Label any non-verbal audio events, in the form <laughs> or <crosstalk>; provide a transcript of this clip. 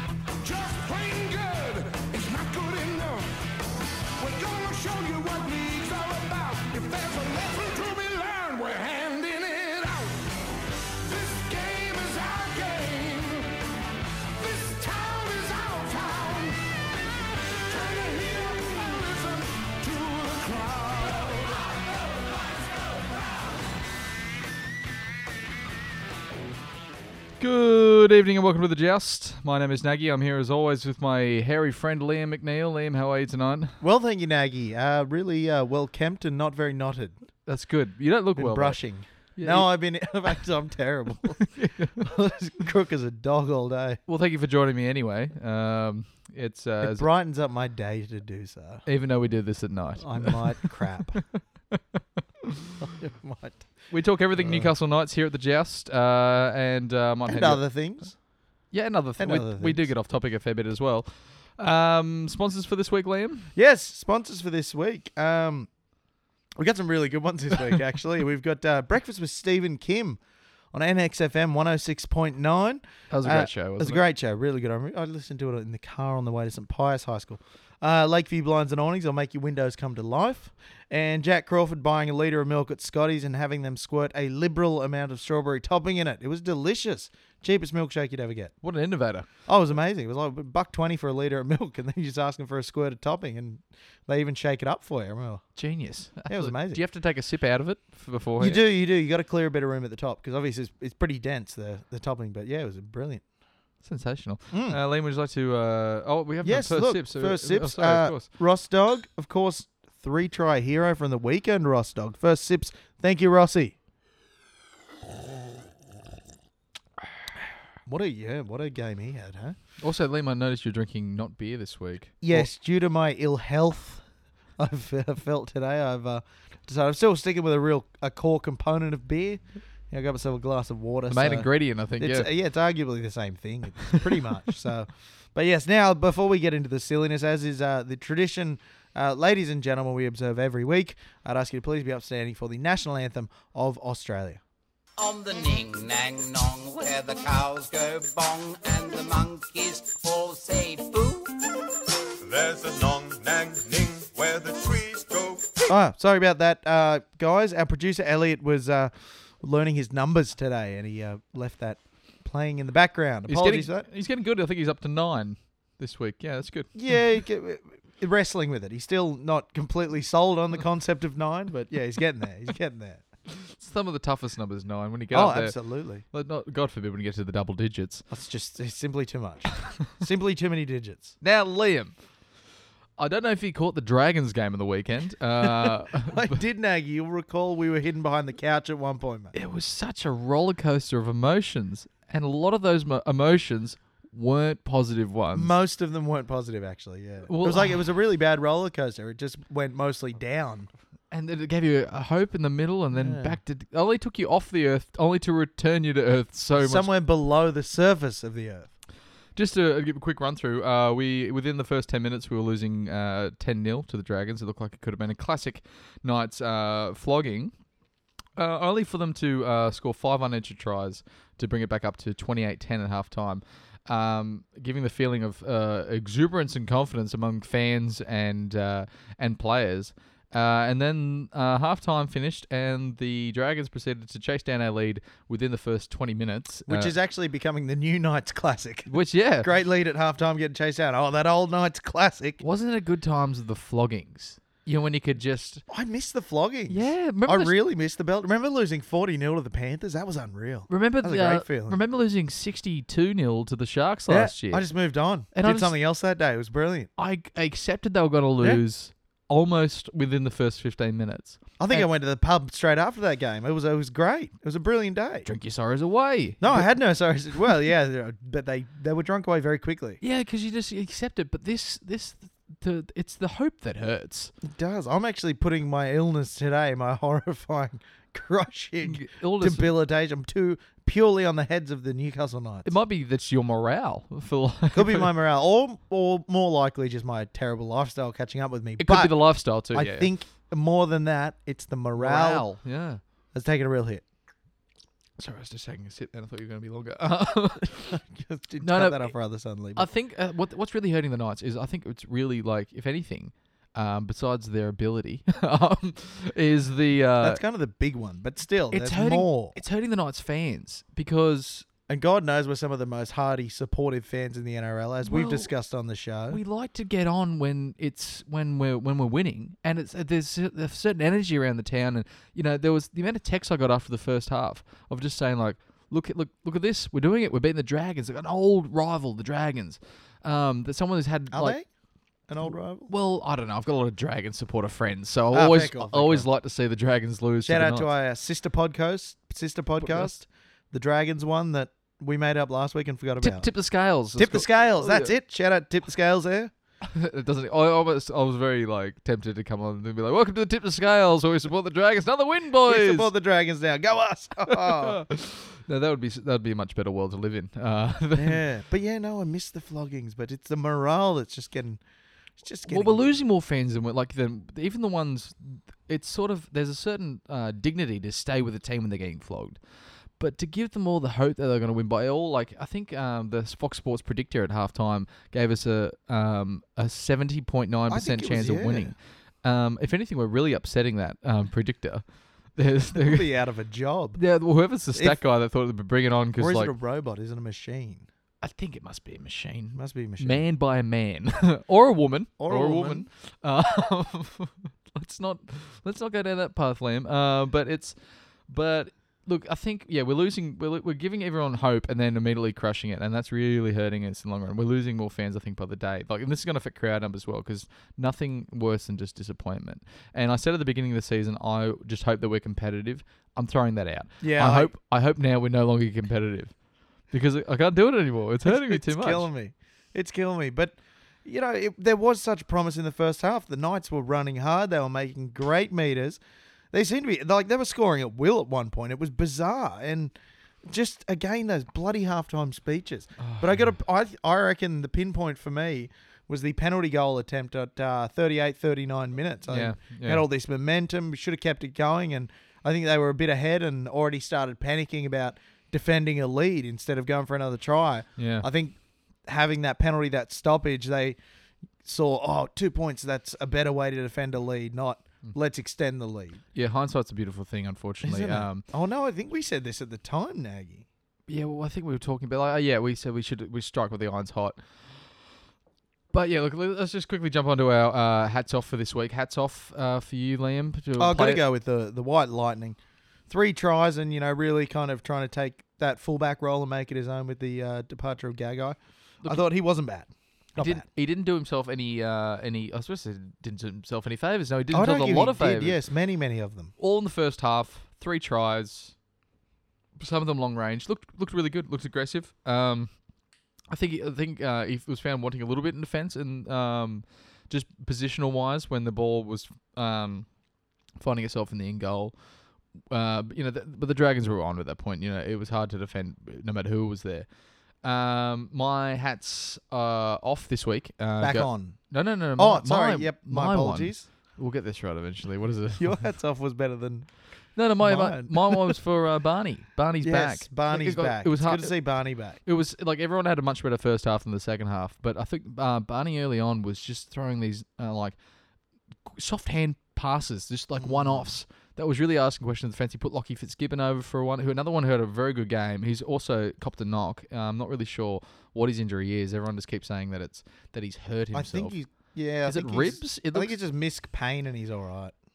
Just plain good is not good enough. We're gonna show you what leagues are about. If there's a lesson to be learned, we're handing it out. This game is our game. This town is our town. Turn it here and listen to the crowd. Good evening and welcome to the Joust. My name is Nagy. I'm here as always with my hairy friend Liam McNeil. Liam, how are you tonight? Well, thank you, Nagy. Uh, really uh, well kempt and not very knotted. That's good. You don't look Been well. mate. brushing. Yeah, no, you- I've been. <laughs> In fact, <laughs> I'm terrible. As crook as a dog all day. Well, thank you for joining me anyway. Um, it's uh, It as- brightens up my day to do so. even though we do this at night, <laughs> I might crap. I might. we talk everything Uh. Newcastle Knights here at the Joust, uh, and uh, might hand And you- other things. yeah, another thing. and We, other we do things. get off topic a fair bit as well. Um, sponsors for this week, Liam. Yes, sponsors for this week. Um, we got some really good ones this <laughs> week, actually. We've got uh, Breakfast with Stephen Kim on NXFM 106.9. That was a Uh, great show. It Wasn't was a great show, really good. I, re- I listened to it in the car on the way to St Pius High School. Uh, Lakeview Blinds and Awnings will make your windows come to life. And Jack Crawford buying a litre of milk at Scotty's and having them squirt a liberal amount of strawberry topping in it. It was delicious. Cheapest milkshake you'd ever get. What an innovator. Oh, it was amazing. It was like a buck twenty for a litre of <laughs> milk, and then you just ask them for a squirt of topping, and they even shake it up for you. I remember. Genius. Yeah, it was Absolute- amazing. Do you have to take a sip out of it f- before You do, you do. You got to clear a bit of room at the top because obviously it's, it's pretty dense the the topping. But yeah, it was brilliant. Sensational. Mm. Uh, Liam, would you like to? Uh, oh, we have yes, first look, sips. uh, first uh, sips. oh, sorry, uh, of course. Ross Dog, of course, three try hero from the weekend. Ross Dog, first sips. Thank you, Rossi. What a yeah, what a game he had, huh? Also, Liam, I noticed you're drinking not beer this week. Yes, due to my ill health, <laughs> I've uh, <laughs> felt today. I've uh, decided I'm still sticking with a real a core component of beer. Yeah, I got myself a glass of water. The main so- ingredient, I think. uh, It's, Yeah. yeah. it's arguably the same thing, <laughs> it's pretty much. So, but yes, now before we get into the silliness, as is uh, the tradition, uh, ladies and gentlemen, we observe every week. I'd ask you to please be upstanding for the national anthem <laughs> of Australia. On the ning nang nong, where the cows go bong, and the monkeys all say boo. There's a nong nang ning where the trees go. Oh, sorry about that, uh, guys. Our producer Elliot was uh, learning his numbers today, and he uh, left that playing in the background. he's Apologies getting, for that. he's getting good. I think he's up to nine this week. Yeah, that's good. Yeah, he get- uh, wrestling with it. He's still not completely sold on the concept of nine, but yeah, he's getting there. He's getting there. Some of the toughest numbers nine when you get Oh, up there. absolutely. But not, God forbid when you get to the double digits. That's just it's simply too much. <laughs> simply too many digits. Now, Liam, I don't know if you caught the Dragons game of the weekend. <laughs> Uh, I did nag you. You'll recall we were hidden behind the couch at one point, mate. it was such a roller coaster of emotions, and a lot of those mo- emotions weren't positive ones. Most of them weren't positive, actually. Yeah, Well, it was like it was a really bad roller coaster. It just went mostly down. and then it gave you a hope in the middle, and then back to only took you off the earth, only to return you to earth so much Somewhere below the surface of the earth. Just to give a quick run through, uh, we within the first ten minutes we were losing uh, ten 0 to the Dragons. It looked like it could have been a classic night's uh, flogging, uh, only for them to uh, score five unanswered tries to bring it back up to 28-10 at halftime, um, giving the feeling of uh, exuberance and confidence among fans and uh, and players. Uh, and then uh, halftime finished, and the Dragons proceeded to chase down our lead within the first twenty minutes, Which uh, is actually becoming the new Knights classic. which yeah, Great lead at halftime, getting chased out. Oh, that old Knights classic. Wasn't it a good times of the floggings? You know, when you could just I miss the flogging. Yeah, remember I the- really miss the belt. Remember losing 40 0 to the Panthers? That was unreal. remember That the uh, was a great feeling. remember losing sixty two 0 to the Sharks Yeah, last year. I just moved on. And I Did just- something else that day. It was brilliant. I I accepted they were going to Yeah. lose almost within the first fifteen minutes. I think I And- went to the pub straight after that game. It was it was great. It was a brilliant day. Drink your sorrows away. No, I had no sorry. Well, yeah, but they they were drunk away very quickly. Yeah, because you just accept it. But this this the it's the hope that hurts. It does. I'm actually putting my illness today, my <laughs> horrifying, crushing Illness- <laughs> debilitation, to purely on the heads of the Newcastle Knights. It might be that's your morale <laughs> for like, could be my morale, or or more likely just my terrible lifestyle catching up with me. it could but be the lifestyle too. I yeah. think more than that, it's the morale, morale. Yeah. that's taken a real hit. Sorry, I was just taking a sip, and I thought you were going to be longer. <laughs> <laughs> <laughs> Just did No, cut no, that it- off rather suddenly. I but- think uh, what what's really hurting the Knights is I think it's really like if anything, um, besides their ability, <laughs> um, is the uh, that's kind of the big one, but still, it's there's hurting more. it's hurting the Knights fans because And God knows we're some of the most hardy, supportive fans in the NRL, as we've Well, discussed on the show. we like to get on when it's when we're when we're winning, and it's uh, there's a there's a certain energy around the town, and you know there was the amount of texts I got after the first half of just saying like, look at look look at this, we're doing it, we're beating the Dragons, like an old rival, the Dragons, um, that someone who's had Are like. they an old rival? Well, I don't know. I've got a lot of Dragon supporter friends, so I Ah, always, fair call, I fair always like to see the Dragons lose. Shout to out the to Knights. our sister podcast, sister podcast, the Dragons one that we made up last week and forgot tip, about. tip the scales. Tip the It's scales. Oh, yeah. That's it. Shout out, tip the scales there. got- <laughs> it doesn't. I almost, I was very like tempted to come on and be like, "Welcome to the tip the scales, where we support the Dragons, another win, boys." We support the Dragons now. <laughs> Go us. Oh. no, that would be that would be a much better world to live in. Uh, <laughs> than- yeah, but yeah, no, I miss the floggings, but it's the morale that's just getting, it's just Well, getting. we're losing more fans than we're like than even the ones. It's sort of there's a certain uh, dignity to stay with the team when they're getting flogged, but to give them all the hope that they're going to win by all, like I think um, the Fox Sports predictor at halftime gave us a um, a seventy point nine I think percent it was, chance yeah. of winning. Um, if anything, we're really upsetting that um, predictor. <laughs> There's We'll <laughs> there, be out of <laughs> a job. yeah, well, whoever's the stat If- guy that thought they'd bring it on because Or is like it a robot? Is it a machine? I think it must be a machine. It must be a machine. Man by a man, <laughs> or a woman, Or or, a a woman. Um, <laughs> let's not let's not go down that path, Liam. Uh, but it's but look, I think yeah, we're losing. We're, lo- we're giving everyone hope and then immediately crushing it, and that's really hurting us in the long run. We're losing more fans, I think, by the day. Like, and this is going to affect crowd numbers as well because nothing worse than just disappointment. And I said at the beginning of the season, I just hope that we're competitive. I'm throwing that out. Yeah, I, I- hope I hope now we're no longer competitive. Because I can't do it anymore. It's hurting it's me too much. killing me. It's killing me. But you know, it, there was such promise in the first half. The Knights were running hard. They were making great meters. They seemed to be like they were scoring at will at one point. It was bizarre and just again those bloody halftime speeches. Oh, but I got to I I reckon the pinpoint for me was the penalty goal attempt at uh, 38 39 minutes. I Yeah, had yeah. all this momentum, we should have kept it going and I think they were a bit ahead and already started panicking about defending a lead instead of going for another try. Yeah. I think having that penalty, that stoppage, they saw, oh, two points, that's a better way to defend a lead, not Hmm. let's extend the lead. Yeah, hindsight's a beautiful thing, unfortunately. Isn't it? Um, oh, no, I think we said this at the time, Nagy. yeah, well, I think we were talking about like, oh, yeah, we said we should we strike with the irons hot. But yeah, look, let- let's just quickly jump onto our uh, hats off for this week. Hats off uh, for you, Liam. to Oh, got to play- go with the, the white lightning. Three tries and, you know, really kind of trying to take that fullback role and make it his own with the uh, departure of Gagai. I thought he wasn't bad. He Not didn't, bad. he didn't do himself any uh, any. I suppose he didn't do himself any favors. No, he did I himself don't a give lot he of did, favors. yes, many, many of them. All in the first half, three tries. Some of them long range. looked looked really good. Looked aggressive. Um, I think I think uh, he was found wanting a little bit in defence and um, just positional wise when the ball was um, finding itself in the end goal. Uh, but, you know, th- but the Dragons were on at that point. You know, it was hard to defend no matter who was there. Um, my hat's uh, off this week. Uh, Back go- on. No, no, no. Oh, my- sorry. my- yep. My, one. <laughs> apologies. We'll get this right eventually. What is it? Your hats off was better than No, no, my my, Mine. my one was for uh, Barney. Barney's yes, back. Barney's it got- back. It was It's hard good to see Barney back. It was like everyone had a much better first half than the second half, but I think uh, Barney early on was just throwing these uh, like soft hand passes, just Mm. like one offs. That was really asking questions of the fence. He put Lockie Fitzgibbon over for one, who another one who had a very good game. He's also copped a knock. Uh, I'm not really sure what his injury is. Everyone just keeps saying that it's that he's hurt himself. I think he's yeah. I Is it think he's- ribs? It I think looks- it's just misc pain and he's all right.